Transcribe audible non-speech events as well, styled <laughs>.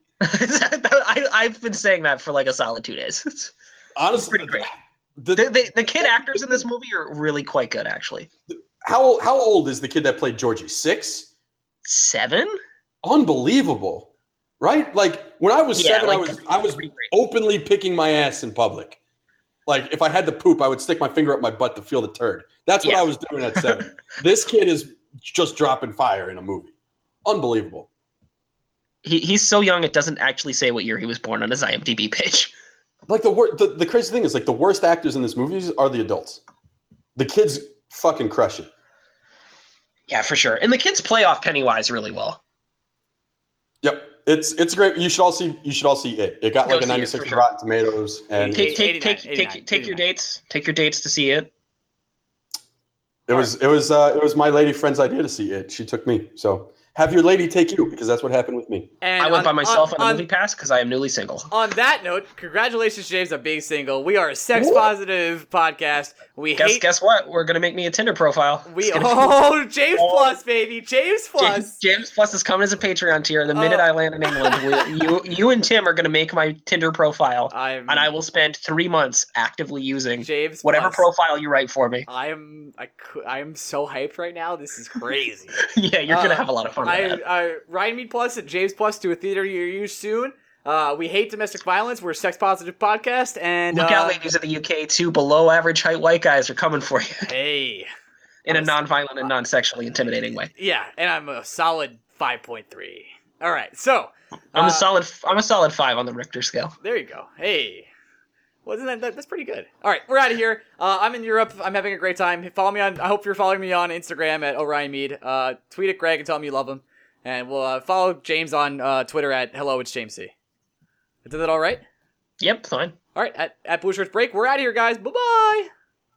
I, I've been saying that for like a solid two days. <laughs> It's Honestly, pretty great. the, The, the, the kid actors in this movie are really quite good, actually. how how old is the kid that played Georgie? Six. Seven? Unbelievable, right? Like when I was seven, like, I was I was pretty great. openly picking my ass in public. Like if I had to poop, I would stick my finger up my butt to feel the turd. That's what Yeah. I was doing at <laughs> seven. this kid is just dropping fire in a movie. Unbelievable. He, he's so young, it doesn't actually say what year he was born on his IMDb page. <laughs> Like the wor- the, the crazy thing is like the worst actors in this movies are the adults. The kids fucking crush it. Yeah, for sure. And the kids play off Pennywise really well. Yep. It's it's great. You should all see you should all see it. It got Go like a see it, 96 for on sure. Rotten Tomatoes and Take, take, 89, take, 89, take, take your 89. dates. Take your dates to see it. it was it was uh, it was my lady friend's idea to see it. She took me. So have your lady take you because that's what happened with me. And I went on- by myself on, on, a on, movie pass because I am newly single. on that note, congratulations, James, on being single. We are a sex What? positive podcast. We Guess hate. guess what? We're gonna make me a Tinder profile. we <laughs> It's gonna be- oh James Oh. Plus baby, James Plus. James, James Plus is coming as a Patreon tier. The minute Oh. I land in England, we, you you and Tim are going to make my Tinder profile, I'm and I will spend three months actively using James whatever Plus. profile you write for me. <laughs> I am I cou- I am so hyped right now. This is crazy. <laughs> yeah, you're going Uh, to have a lot of fun on to I, that. I, Ryan Mead Plus at James Plus to a theater near you soon. Uh, we hate domestic violence. We're a sex positive podcast. And Look uh, out, ladies of the UK, too. Below average height white guys are coming for you <laughs> Hey. in a non violent and non sexually intimidating way. Yeah, and I'm a solid 5.3. All right, so I'm Uh, a solid. f- I'm a solid five on the Richter scale. There you go. Hey. Wasn't that, that that's pretty good? All right, we're out of here. Uh, I'm in Europe. I'm having a great time. Follow me on. I hope you're following me on Instagram at Orion Mead. Uh, tweet at Greg and tell him you love him, and we'll uh, follow James on uh, Twitter at Hello It's James C. I did that all right. Yep, fine. All right, at at Blue Shirts Break. We're out of here, guys. Bye bye.